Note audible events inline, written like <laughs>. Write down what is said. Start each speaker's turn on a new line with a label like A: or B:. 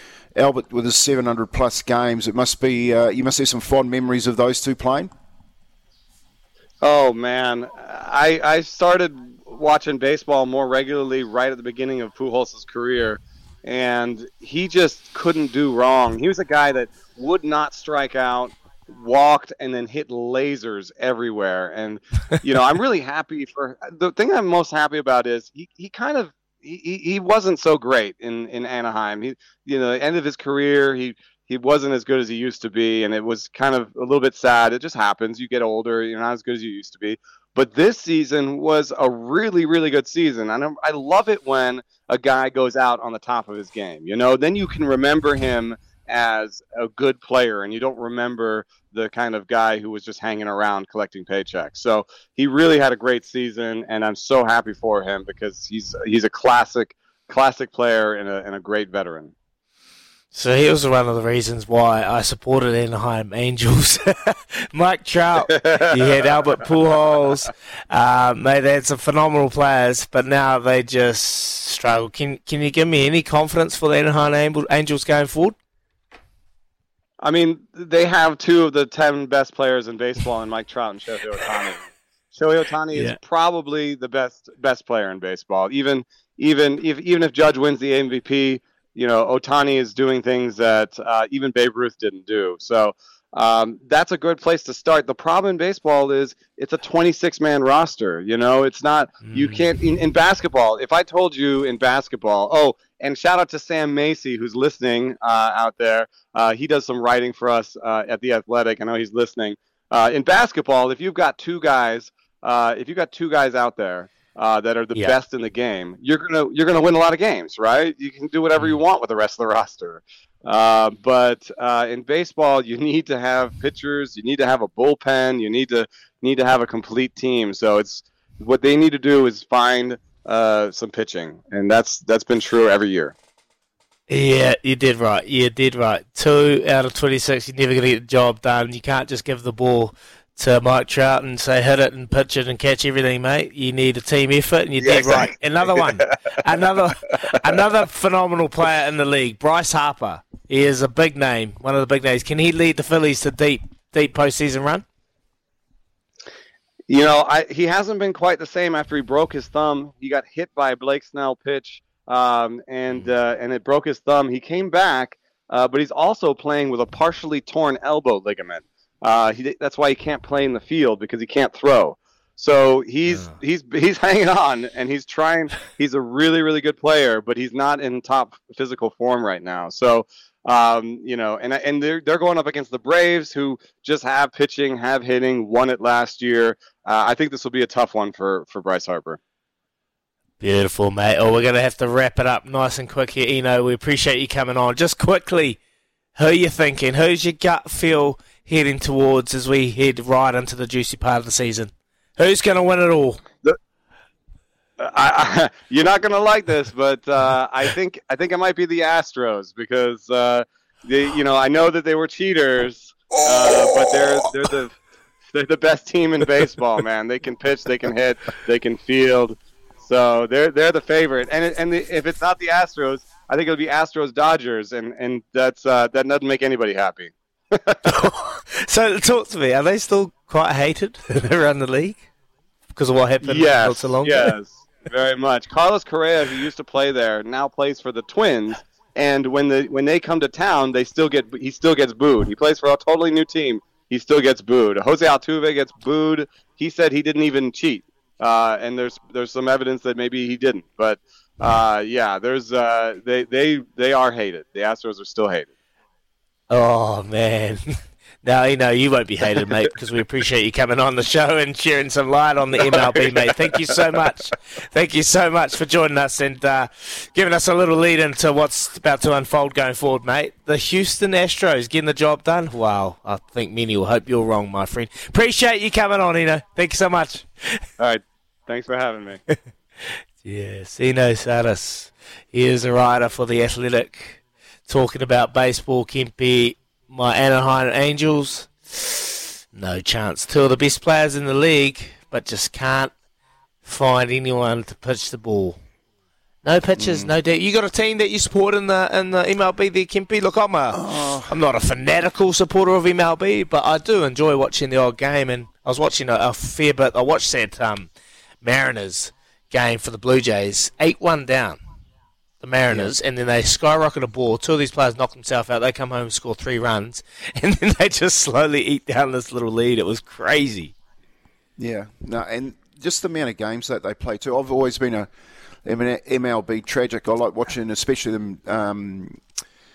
A: Albert with his 700 plus games. It must be uh, you must have some fond memories of those two playing.
B: Oh man, I I started watching baseball more regularly right at the beginning of Pujols' career and he just couldn't do wrong. He was a guy that would not strike out, walked, and then hit lasers everywhere. And you know, I'm <laughs> really happy for the thing I'm most happy about is he, he kind of he, he wasn't so great in, in Anaheim. He you know, the end of his career, he he wasn't as good as he used to be, and it was kind of a little bit sad. It just happens. You get older, you're not as good as you used to be. But this season was a really, really good season. And I love it when a guy goes out on the top of his game. You know, then you can remember him as a good player and you don't remember the kind of guy who was just hanging around collecting paychecks. So he really had a great season and I'm so happy for him because he's he's a classic classic player and a, and a great veteran.
C: So he was one of the reasons why I supported Anaheim Angels. <laughs> Mike Trout, you had <laughs> Albert Pujols, um, mate, they had some phenomenal players, but now they just struggle. Can can you give me any confidence for the Anaheim Angels going forward?
B: I mean, they have two of the ten best players in baseball, in Mike Trout and Shohei Ohtani. Shohei Ohtani yeah. is probably the best best player in baseball. Even even if even if Judge wins the MVP you know, Ohtani is doing things that uh, even Babe Ruth didn't do. So um, that's a good place to start. The problem in baseball is it's a 26 man roster. You know, it's not, mm. you can't, in, in, basketball, if I told you in basketball, oh, and shout out to Sam Macy who's listening uh, out there. Uh, he does some writing for us uh, at The Athletic. I know he's listening. Uh, in basketball, if you've got two guys, uh, if you've got two guys out there uh, that are the yeah. best in the game, you're gonna you're gonna win a lot of games, right? You can do whatever you mm. want with the rest of the roster. Uh, but uh, in baseball, you need to have pitchers, you need to have a bullpen, you need to need to have a complete team. So it's what they need to do is find uh, some pitching, and that's that's been true every year.
C: Yeah, you did right. You did right. Two out of twenty-six, you're never going to get the job done. You can't just give the ball to Mike Trout and say hit it and pitch it and catch everything, mate. You need a team effort, and you yeah, did exactly. right. Another one, <laughs> another another phenomenal player in the league, Bryce Harper. He is a big name, one of the big names. Can he lead the Phillies to deep deep postseason run?
B: You know, I, he hasn't been quite the same after he broke his thumb. He got hit by a Blake Snell pitch, um, and mm. uh, and it broke his thumb. He came back, uh, but he's also playing with a partially torn elbow ligament. Uh, he, that's why he can't play in the field because he can't throw. So he's he's he's <laughs> hanging on and he's trying. He's a really really good player, but he's not in top physical form right now. So Um, you know, and and they're they're going up against the Braves, who just have pitching, have hitting, won it last year. Uh, I think this will be a tough one for for Bryce Harper.
C: Beautiful, mate. Oh, we're going to have to wrap it up nice and quick here, Eno. We appreciate you coming on. Just quickly, who are you thinking? Who's your gut feel heading towards as we head right into the juicy part of the season? Who's going to win it all?
B: The, I, I, <laughs> you're not going to like this, but uh, I think I think it might be the Astros because uh, they, you know I know that they were cheaters, uh, but they're they're the they're the best team in baseball, man. They can pitch, they can hit, they can field. So they're they're the favorite, and and the, if it's not the Astros, I think it'll be Astros Dodgers, and and that's uh, that doesn't make anybody happy. <laughs>
C: so talk to me. Are they still quite hated <laughs> around the league because of what happened
B: yes,
C: so long
B: Yes, very much. Carlos Correa, who used to play there, now plays for the Twins. And when the when they come to town, they still get he still gets booed. He plays for a totally new team. He still gets booed. Jose Altuve gets booed. He said he didn't even cheat uh, and there's there's some evidence that maybe he didn't. But uh, yeah, there's uh, they they they are hated. The Astros are still hated.
C: Oh man. <laughs> Now you know you won't be <laughs> hated, mate, because we appreciate you coming on the show and sharing some light on the MLB, <laughs> mate. Thank you so much. Thank you so much for joining us and uh, giving us a little lead into what's about to unfold going forward, mate. The Houston Astros getting the job done. Wow, I think many will hope you're wrong, my friend. Appreciate you coming on, Eno. Thank you so much.
B: All right, thanks for having me. <laughs>
C: yes, Eno Sarris. He is a writer for the Athletic, talking about baseball. Kempe my Anaheim Angels, no chance. Two of the best players in the league, but just can't find anyone to pitch the ball. No pitches, mm. no doubt. You got a team that you support in the in the MLB, the Kempe. Look, I'm a oh. I'm not a fanatical supporter of MLB, but I do enjoy watching the odd game. And I was watching a, a fair bit. I watched that um, Mariners game for the Blue Jays, eight one down the Mariners, yeah. and then they skyrocket a ball. Two of these players knock themselves out. They come home and score three runs, <laughs> and then they just slowly eat down this little lead. It was crazy.
A: Yeah, no, and just the amount of games that they play too. I've always been a MLB tragic. I like watching, especially them. Um,